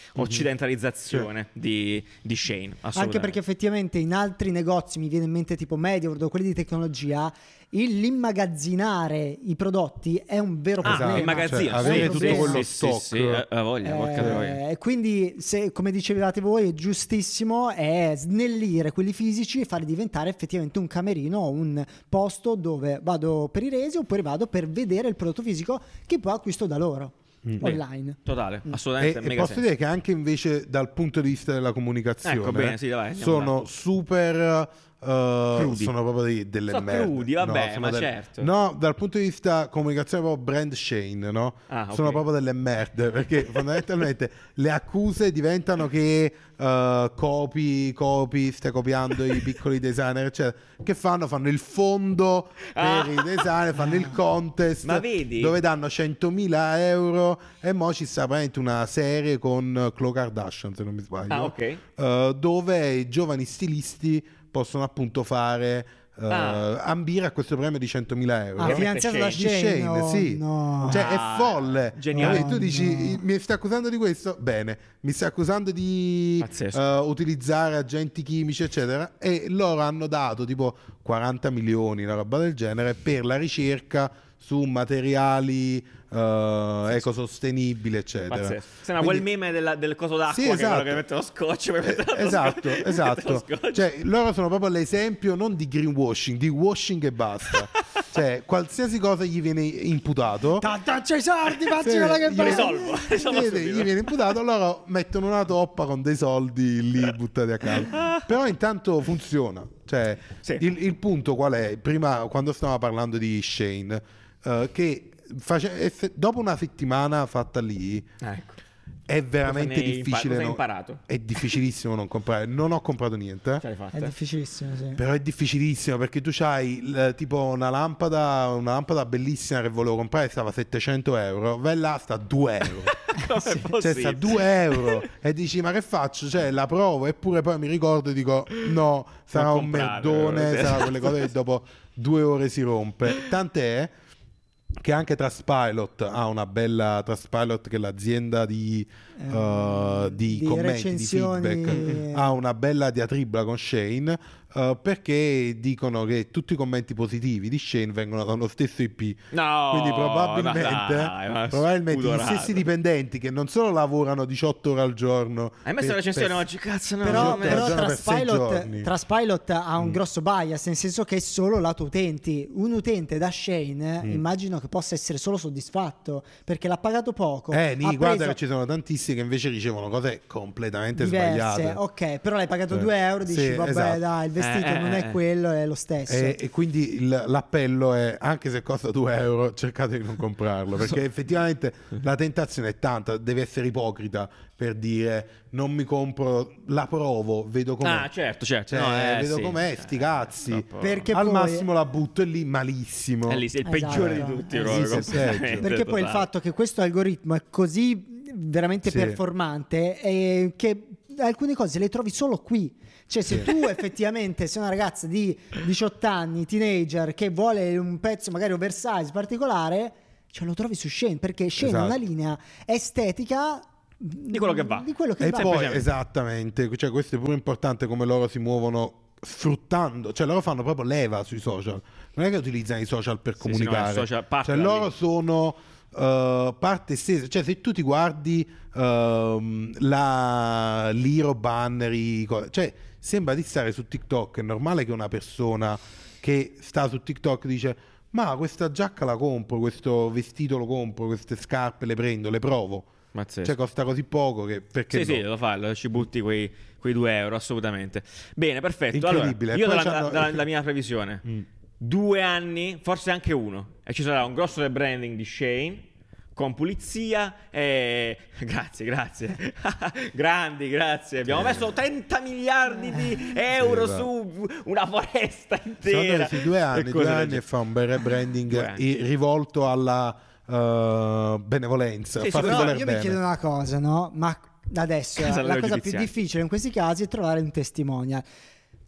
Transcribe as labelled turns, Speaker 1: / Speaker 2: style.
Speaker 1: Mhm.
Speaker 2: occidentalizzazione di, di Shane.
Speaker 3: Anche
Speaker 2: assolutamente.
Speaker 3: perché effettivamente in altri negozi, mi viene in mente tipo MediaWorld o quelli di tecnologia, il- l'immagazzinare i prodotti è un vero
Speaker 2: Ah,
Speaker 3: problema.
Speaker 1: Esatto,
Speaker 2: il magazzino,
Speaker 1: cioè,
Speaker 2: sì,
Speaker 1: avere
Speaker 2: sì,
Speaker 1: tutto
Speaker 2: sì,
Speaker 1: quello
Speaker 2: sì,
Speaker 1: stock.
Speaker 2: sì, sì, eh, eh, voglia, porca troia.
Speaker 3: Eh, e quindi, se, come dicevate voi, è giustissimo è snellire quelli fisici e farli diventare effettivamente un camerino o un posto dove vado per i resi oppure vado per vedere il prodotto fisico che poi acquisto da loro
Speaker 2: Mm.
Speaker 3: online.
Speaker 2: Totale,
Speaker 1: E,
Speaker 2: assolutamente.
Speaker 1: e
Speaker 2: mega
Speaker 1: posso
Speaker 2: senso.
Speaker 1: dire che anche invece dal punto di vista della comunicazione
Speaker 2: Ecco, bene, sì, dai, andiamo là.
Speaker 1: sono super eh, eh,
Speaker 2: Crudi.
Speaker 1: sono proprio dei- delle
Speaker 2: Sono
Speaker 1: merde.
Speaker 2: crudi, vabbè,
Speaker 1: sono
Speaker 2: ma certo.
Speaker 1: No, dal punto di vista comunicazione proprio brand Shane, no?
Speaker 2: Ah, ok.
Speaker 1: Sono proprio delle merde, perché fondamentalmente le accuse diventano che eh, copi, copi, stai copiando i piccoli designer, eccetera. Che fanno? Fanno il fondo per
Speaker 2: Ah.
Speaker 1: i designer, fanno il contest
Speaker 2: Ma vedi?
Speaker 1: dove danno 100.000 euro e mo ci sta veramente una serie con Khloe Kardashian, se non mi sbaglio.
Speaker 2: Ah, ok.
Speaker 1: Eh, dove i giovani stilisti possono appunto fare eh,
Speaker 2: Ah.
Speaker 1: ambire a questo premio di 100.000 euro.
Speaker 3: Ah,
Speaker 2: Ovviamente
Speaker 3: finanziato da
Speaker 1: di Shane,
Speaker 3: Shane, no,
Speaker 1: sì.
Speaker 3: no.
Speaker 1: Cioè è
Speaker 2: Ah,
Speaker 1: folle.
Speaker 2: geniale.
Speaker 1: Quindi tu dici
Speaker 3: No.
Speaker 1: mi stai accusando di questo? Bene. Mi stai accusando di
Speaker 2: Pazzesco.
Speaker 1: eh, utilizzare agenti chimici, eccetera. E loro hanno dato tipo 40 milioni, una roba del genere, per la ricerca su materiali eh, ecosostenibili, eccetera.
Speaker 2: Pazzesco. Sembra
Speaker 1: Quindi-
Speaker 2: quel meme della- del coso d'acqua
Speaker 1: sì,
Speaker 2: che è
Speaker 1: esatto.
Speaker 2: quello che mette lo scotch. poi mette lo
Speaker 1: Eh, esatto,
Speaker 2: scotch, mette lo
Speaker 1: esatto.
Speaker 2: scotch.
Speaker 1: Cioè, loro sono proprio l'esempio non di greenwashing, di washing e basta. cioè, qualsiasi cosa gli viene imputato.
Speaker 3: Tanto c'hai i soldi, facci
Speaker 1: Sì,
Speaker 3: quella che
Speaker 1: gli
Speaker 3: fai.
Speaker 2: risolvo. Risolvo
Speaker 1: Vede,
Speaker 2: subito.
Speaker 1: gli viene imputato, loro mettono una toppa con dei soldi lì buttati a caso. Però intanto funziona. Cioè,
Speaker 2: Sì.
Speaker 1: il, il punto qual è? Prima, quando stavamo parlando di Shane, eh, che face- eff- dopo una settimana fatta lì,
Speaker 2: Ah, ecco.
Speaker 1: è veramente
Speaker 2: Cosa ne hai impa-
Speaker 1: difficile.
Speaker 2: cosa hai
Speaker 1: no-
Speaker 2: imparato? Certo.
Speaker 1: È difficilissimo non comprare. Non ho comprato niente. eh.
Speaker 2: Ce l'hai fatta.
Speaker 3: È difficilissimo, sì.
Speaker 1: Però è difficilissimo perché tu hai tipo una lampada, una lampada bellissima che volevo comprare, stava a 700 euro, vai là sta a 2 euro.
Speaker 2: Com'è
Speaker 1: Cioè,
Speaker 2: possibile?
Speaker 1: sta a 2 euro e dici: Ma che faccio? Cioè, la provo, eppure poi mi ricordo e dico: No, sarà un
Speaker 2: comprare,
Speaker 1: merdone,
Speaker 2: però, sì.
Speaker 1: sarà quelle cose che dopo due ore si rompe. Tant'è che anche Traspilot ha una bella Traspilot, che è l'azienda di, eh, di
Speaker 3: Ehm, di
Speaker 1: commenti, di
Speaker 3: recensioni. Ah,
Speaker 1: feedback, ha una bella diatribla con Shane eh, perché dicono che tutti i commenti positivi di Shane vengono dallo stesso IP.
Speaker 2: No,
Speaker 1: Quindi probabilmente,
Speaker 2: ma Oh, dai, ma
Speaker 1: probabilmente gli
Speaker 2: spudorato.
Speaker 1: stessi dipendenti che non solo lavorano 18 ore al giorno.
Speaker 2: Hai messo la
Speaker 1: per-
Speaker 2: recensione
Speaker 1: per-
Speaker 2: oggi? Cazzo, no.
Speaker 3: Però,
Speaker 2: no,
Speaker 1: Giorgio,
Speaker 3: però
Speaker 1: ragiona per sei
Speaker 3: Traspilot,
Speaker 1: giorni. Mm.
Speaker 3: Traspilot ha un grosso bias, nel senso che è solo lato utenti. Un utente da Shane
Speaker 1: Mm.
Speaker 3: eh, immagino che possa essere solo soddisfatto perché l'ha pagato poco.
Speaker 1: Eh, Ni,
Speaker 3: ha
Speaker 1: guarda
Speaker 3: preso
Speaker 1: che ci sono tantissimi che invece ricevono cose completamente
Speaker 3: diverse.
Speaker 1: sbagliate.
Speaker 3: Ok, però l'hai pagato
Speaker 1: Eh.
Speaker 3: 2 euro. Dici,
Speaker 1: Sì,
Speaker 3: vabbè,
Speaker 1: esatto. Eh,
Speaker 3: dai, il vestito
Speaker 2: Eh,
Speaker 3: non
Speaker 2: eh,
Speaker 3: è
Speaker 2: eh.
Speaker 3: quello, è lo stesso.
Speaker 1: E, e quindi il- l'appello è anche se costa 2 euro cercate di non comprarlo perché effettivamente la tentazione è tanta devi essere ipocrita per dire non mi compro la provo vedo com'è
Speaker 2: Ah, certo, certo.
Speaker 1: Cioè,
Speaker 2: No, eh,
Speaker 1: vedo
Speaker 2: sì.
Speaker 1: com'è sti cazzi
Speaker 2: troppo.
Speaker 3: Perché
Speaker 1: al
Speaker 3: poi-
Speaker 1: massimo la butto e lì malissimo
Speaker 2: È lì, sì, il
Speaker 3: Esatto.
Speaker 2: peggiore di tutti.
Speaker 3: Eh,
Speaker 2: proprio,
Speaker 1: sì, sì, sì.
Speaker 2: completamente,
Speaker 3: Perché poi il
Speaker 2: totale.
Speaker 3: fatto che questo algoritmo è così veramente
Speaker 1: Sì.
Speaker 3: performante eh, che alcune cose le trovi solo qui. Cioè, se tu effettivamente sei una ragazza di 18 anni, teenager, che vuole un pezzo magari oversize particolare, cioè lo trovi su Shane, perché Shane ha una
Speaker 1: Esatto.
Speaker 3: linea estetica di
Speaker 2: quello che va.
Speaker 3: Di quello che
Speaker 1: e
Speaker 3: va.
Speaker 1: poi
Speaker 2: Semplicemente.
Speaker 1: esattamente cioè questo è pure importante come loro si muovono sfruttando cioè loro fanno proprio leva sui social non è che utilizzano i social per
Speaker 2: Sì, sì, no,
Speaker 1: comunicare
Speaker 2: il social- parte
Speaker 1: cioè
Speaker 2: da
Speaker 1: loro
Speaker 2: lì.
Speaker 1: sono eh, parte stessa cioè se tu ti guardi ehm, la l'Iro banner i co- cioè sembra di stare su TikTok è normale che una persona che sta su TikTok dice ma questa giacca la compro questo vestito lo compro queste scarpe le prendo le provo
Speaker 2: Pazzesco.
Speaker 1: cioè costa così poco che perché
Speaker 2: sì,
Speaker 1: no?
Speaker 2: sì, lo fa, lo- ci butti quei, quei 2 euro, assolutamente. Bene, perfetto. Allora,
Speaker 1: Incredibile.
Speaker 2: io
Speaker 1: Poi
Speaker 2: dalla,
Speaker 1: c'hanno-
Speaker 2: dalla- dalla mia previsione.
Speaker 1: Mm.
Speaker 2: Due anni, forse anche uno. E ci sarà un grosso rebranding di Shane. Con pulizia e... Grazie, grazie. Grandi, grazie. Abbiamo messo 30 miliardi di euro
Speaker 1: va.
Speaker 2: su una foresta
Speaker 1: Secondo
Speaker 2: intera.
Speaker 1: me sì, due anni,
Speaker 2: E
Speaker 1: due
Speaker 2: cose del
Speaker 1: anni
Speaker 2: genere.
Speaker 1: e fa un bel
Speaker 2: Due
Speaker 1: rebranding
Speaker 2: anni.
Speaker 1: i- rivolto alla eh, benevolenza.
Speaker 2: Sì, sì,
Speaker 1: far
Speaker 2: però
Speaker 3: Però
Speaker 1: voler
Speaker 3: io mi
Speaker 1: bene.
Speaker 3: chiedo una cosa, no? Ma adesso
Speaker 2: Casa
Speaker 3: la cosa più
Speaker 2: giudiziaria.
Speaker 3: difficile in questi casi è trovare un testimonial.